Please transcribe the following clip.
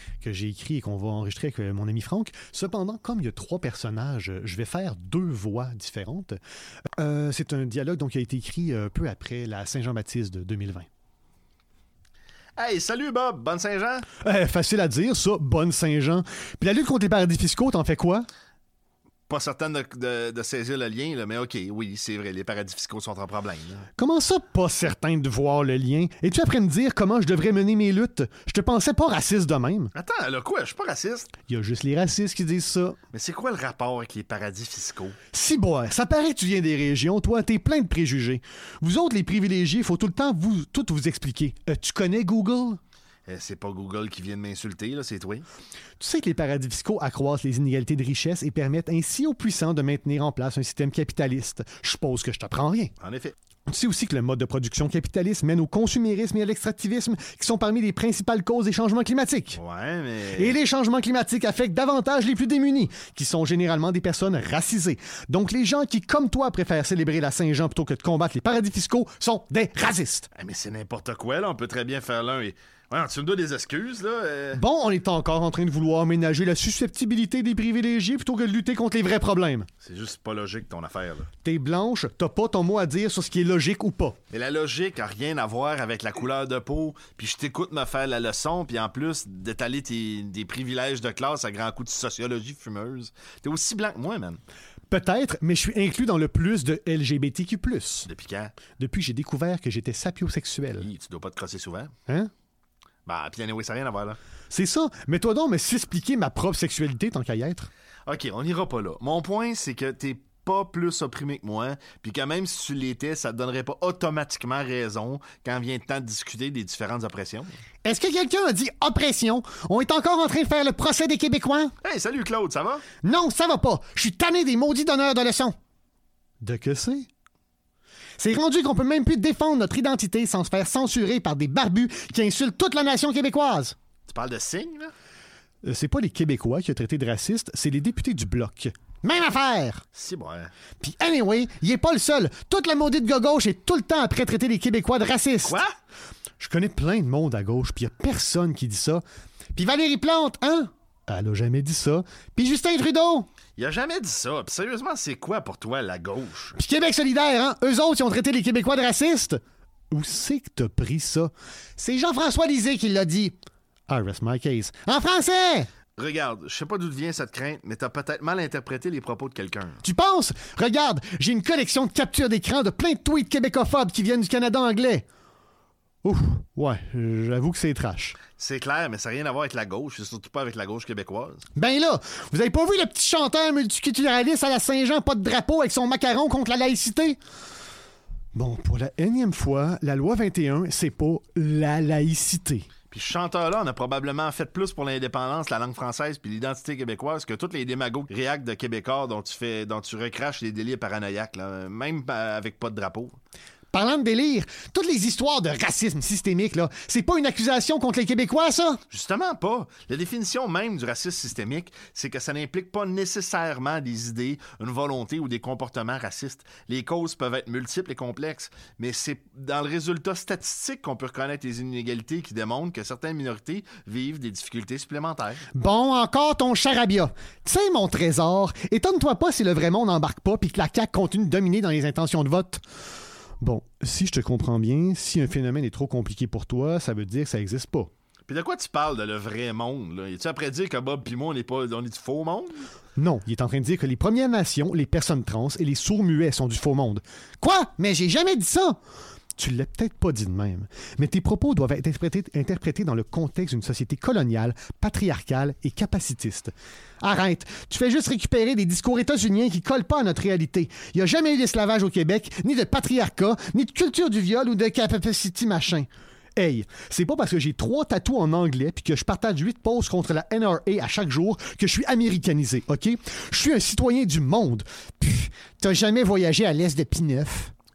que j'ai écrit et qu'on va enregistrer avec euh, mon ami Franck. Cependant, comme il y a trois personnages, euh, je vais faire deux voix différentes. Euh, c'est un dialogue donc, qui a été écrit euh, peu après la Saint-Jean-Baptiste de 2020. Hey, salut Bob, bonne Saint-Jean. Euh, facile à dire, ça, bonne Saint-Jean. Puis la lutte contre les paradis fiscaux, t'en fais quoi? Pas certain de, de- de saisir le lien, là, mais ok, oui, c'est vrai, les paradis fiscaux sont en problème. là. Comment ça, pas certain de voir le lien? Es-tu après me dire comment je devrais mener mes luttes? Je te pensais pas raciste de même. Attends, là, quoi, je suis pas raciste. Il y a juste les racistes qui disent ça. Mais c'est quoi le rapport avec les paradis fiscaux? Si bois, ça paraît que tu viens des régions, toi, t'es plein de préjugés. Vous autres, les privilégiés, faut tout le temps vous, tout vous expliquer. Euh, tu connais Google? Euh, c'est pas Google qui vient de m'insulter, là, c'est toi. Tu sais que les paradis fiscaux accroissent les inégalités de richesse et permettent ainsi aux puissants de maintenir en place un système capitaliste. Je suppose que je t'apprends rien. En effet. Tu sais aussi que le mode de production capitaliste mène au consumérisme et à l'extractivisme qui sont parmi les principales causes des changements climatiques. Ouais, mais. Et les changements climatiques affectent davantage les plus démunis, qui sont généralement des personnes racisées. Donc les gens qui, comme toi, préfèrent célébrer la Saint-Jean plutôt que de combattre les paradis fiscaux sont des racistes. Ah, mais c'est n'importe quoi, là, on peut très bien faire l'un et. Ouais, tu me dois des excuses, là. euh. Bon, on est encore en train de vouloir ménager la susceptibilité des privilégiés plutôt que de lutter contre les vrais problèmes. C'est juste pas logique ton affaire, là. T'es blanche, t'as pas ton mot à dire sur ce qui est logique ou pas. Mais la logique a rien à voir avec la couleur de peau, puis je t'écoute me faire la leçon, puis en plus d'étaler tes, des privilèges de classe à grands coups de sociologie fumeuse. T'es aussi blanc que moi, man. Peut-être, mais je suis inclus dans le plus de LGBTQ+. Depuis quand? Depuis que j'ai découvert que j'étais sapiosexuel. Hi, tu dois pas te crosser souvent. Hein? Bah, puis anyway, ça n'a rien à voir, là. C'est ça. Mais toi donc, mais s'expliquer ma propre sexualité tant qu'à y être. OK, on ira pas là. Mon point, c'est que t'es pas plus opprimé que moi, puis quand même, si tu l'étais, ça te donnerait pas automatiquement raison quand vient le temps de discuter des différentes oppressions. Est-ce que quelqu'un a dit oppression? On est encore en train de faire le procès des Québécois? Hey, salut Claude, ça va? Non, ça va pas. Je suis tanné des maudits donneurs de leçons. De que c'est? C'est rendu qu'on peut même plus défendre notre identité sans se faire censurer par des barbus qui insultent toute la nation québécoise. Tu parles de signes, là? Euh, C'est pas les Québécois qui ont traité de racistes, c'est les députés du Bloc. Même affaire! Si, bon. hein. Puis anyway, il est pas le seul. Toute la maudite de gauche est tout le temps après traiter les Québécois de racistes. Quoi? Je connais plein de monde à gauche, puis il a personne qui dit ça. Puis Valérie Plante, hein? Elle a jamais dit ça. Puis Justin Trudeau, Il a jamais dit ça. Puis sérieusement, c'est quoi pour toi la gauche? puis Québec solidaire, hein? Eux autres, ils ont traité les Québécois de racistes. Où c'est que t'as pris ça? C'est Jean-François Lisée qui l'a dit. I rest my case. En français! Regarde, je sais pas d'où vient cette crainte, mais t'as peut-être mal interprété les propos de quelqu'un. Tu penses? Regarde, j'ai une collection de captures d'écran de plein de tweets québécophobes qui viennent du Canada anglais. Ouf, ouais, j'avoue que c'est trash. C'est clair, mais ça n'a rien à voir avec la gauche, et surtout pas avec la gauche québécoise. Ben là, vous avez pas vu le petit chanteur multiculturaliste à la Saint-Jean, pas de drapeau, avec son macaron contre la laïcité? Bon, pour la énième fois, la loi 21, c'est pas la laïcité. Puis ce chanteur-là, on a probablement fait plus pour l'indépendance, la langue française puis l'identité québécoise que toutes les démagos réactes de Québécois dont tu fais, dont tu recraches les délires paranoïaques, là, même pa- avec pas de drapeau. Parlant de délire, toutes les histoires de racisme systémique, là, c'est pas une accusation contre les Québécois, ça? Justement pas. La définition même du racisme systémique, c'est que ça n'implique pas nécessairement des idées, une volonté ou des comportements racistes. Les causes peuvent être multiples et complexes, mais c'est dans le résultat statistique qu'on peut reconnaître les inégalités qui démontrent que certaines minorités vivent des difficultés supplémentaires. Bon, encore ton charabia. Tu sais, mon trésor, étonne-toi pas si le vrai monde n'embarque pas puis que la CAQ continue de dominer dans les intentions de vote. Bon, si je te comprends bien, si un phénomène est trop compliqué pour toi, ça veut dire que ça existe pas. Puis de quoi tu parles de le vrai monde là Es-tu après dire que Bob pis moi on est pas on est du faux monde Non, il est en train de dire que les Premières Nations, les personnes trans et les sourds-muets sont du faux monde. Quoi? Mais j'ai jamais dit ça! Tu l'as peut-être pas dit de même, mais tes propos doivent être interprétés, interprétés dans le contexte d'une société coloniale, patriarcale et capacitiste. Arrête, tu fais juste récupérer des discours états-uniens qui collent pas à notre réalité. Il n'y a jamais eu d'esclavage au Québec, ni de patriarcat, ni de culture du viol ou de capacity machin. Hey, c'est pas parce que j'ai trois tatous en anglais puis que je partage huit pauses contre la NRA à chaque jour que je suis américanisé, OK? Je suis un citoyen du monde. Pff, T'as jamais voyagé à l'est de P9?